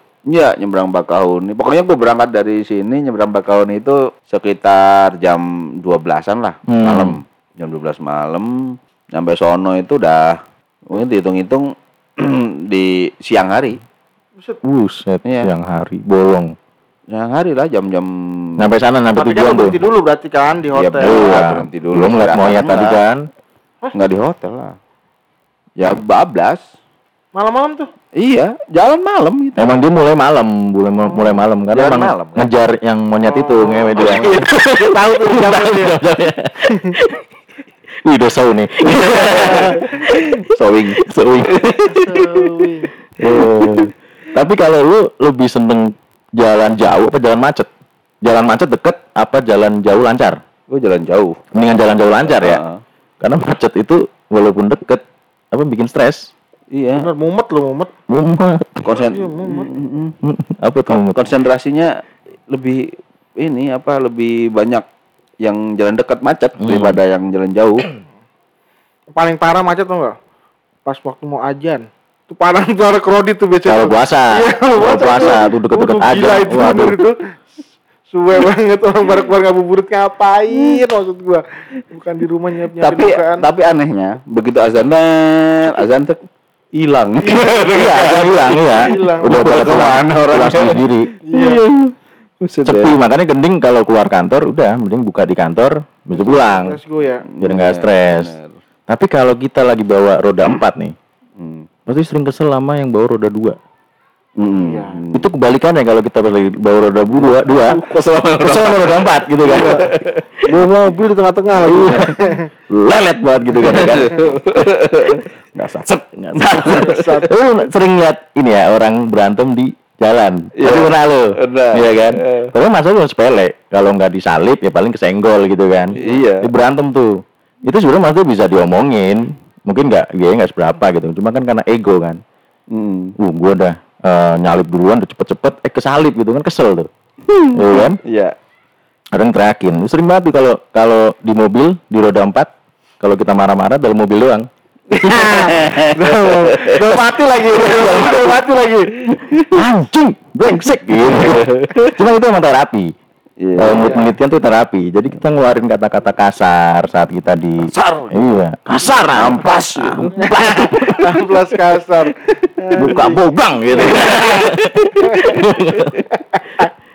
Iya, nyebrang Bakahuni. Pokoknya gue berangkat dari sini nyebrang Bakahuni itu sekitar jam 12-an lah Hmm. malam. Jam 12 malam nyampe sono itu udah mungkin dihitung-hitung di siang hari. Buset, Iya. yang hari bolong. Siang hari lah jam-jam Sampai sana sampai Tapi kan tujuan tuh. berhenti dulu berarti kan di Iya, hotel. betul. Iya. berhenti dulu. Belum ngeliat Istirahat monyet tadi enggak. kan. Enggak di hotel lah. Ya bablas. Malam-malam tuh. Iya, jalan malam gitu. Emang dia mulai malam, mulai mulai malam karena Jalan emang malam, kan? ngejar yang monyet itu ngewe dia. Dia tahu tuh dia. Wih, udah show nih. Sewing. Sewing. Oh. Tapi kalau lu lebih seneng jalan jauh apa jalan macet? Jalan macet deket apa jalan jauh lancar? Gue jalan jauh. Mendingan jalan jauh lancar ya. Heeh. Karena macet itu walaupun deket apa bikin stres. Iya. Bener mumet lu mumet. Mumet. Konsen Iya, mumet. Apa tuh mumet? konsentrasinya lebih ini apa lebih banyak yang jalan dekat macet Hmm. daripada yang jalan jauh. Paling parah macet tuh enggak? Pas waktu mau ajan. Parah tuh ada kredit tuh biasanya. Kalau puasa, Iya, kalau puasa tuh deket-deket aja. Gila itu bener itu. Suwe banget orang pada keluar ngabuburit ngapain maksud gua. Bukan di rumah nyiap nyiapin tapi bukaan. tapi anehnya begitu azan net, azan tek hilang. Iya, ada hilang ya. Udah pada Ke mana orang? sendiri. Iya. Buset Sepi, deh. makanya gending kalau keluar kantor udah mending buka di kantor, bisa pulang. Go ya. Biar nggak Bener, stres. bener. Tapi kalau kita lagi bawa roda empat nih, Pasti sering kesel sama yang bawa roda dua. Hmm. Iya. Itu kebalikannya kalau kita pas lagi bawa roda dua, dua kesel sama roda empat gitu kan. Bawa mobil di tengah-tengah lagi. Lelet banget gitu kan. kan. Nggak saset, nggak. Lu sering lihat ini ya orang berantem di jalan. Iya. Tapi pernah lu? Pernah. Iya kan? Iya. Padahal masalah sepele. Kalau nggak disalip ya paling kesenggol gitu kan. Iya. Di berantem tuh. Itu sebenarnya maksudnya bisa diomongin. Mungkin nggak dia nggak seberapa gitu. Cuma kan karena ego kan. Hmm. Uh, gua udah eh, nyalip duluan udah cepet-cepet eh kesalip gitu kan kesel tuh. Iya kan? Iya. Kadang terakin. Sering banget kalau kalau di mobil di roda empat kalau kita marah-marah dalam mobil doang. Udah mati lagi. Udah mati lagi. Anjing, brengsek gitu. Cuma itu emang terapi. Iya. Kalau menurut penelitian tuh terapi. Jadi kita ngeluarin kata-kata kasar saat kita di Kasar. Iya, kasar ampas. Amplas kasar. Buka bogang gitu.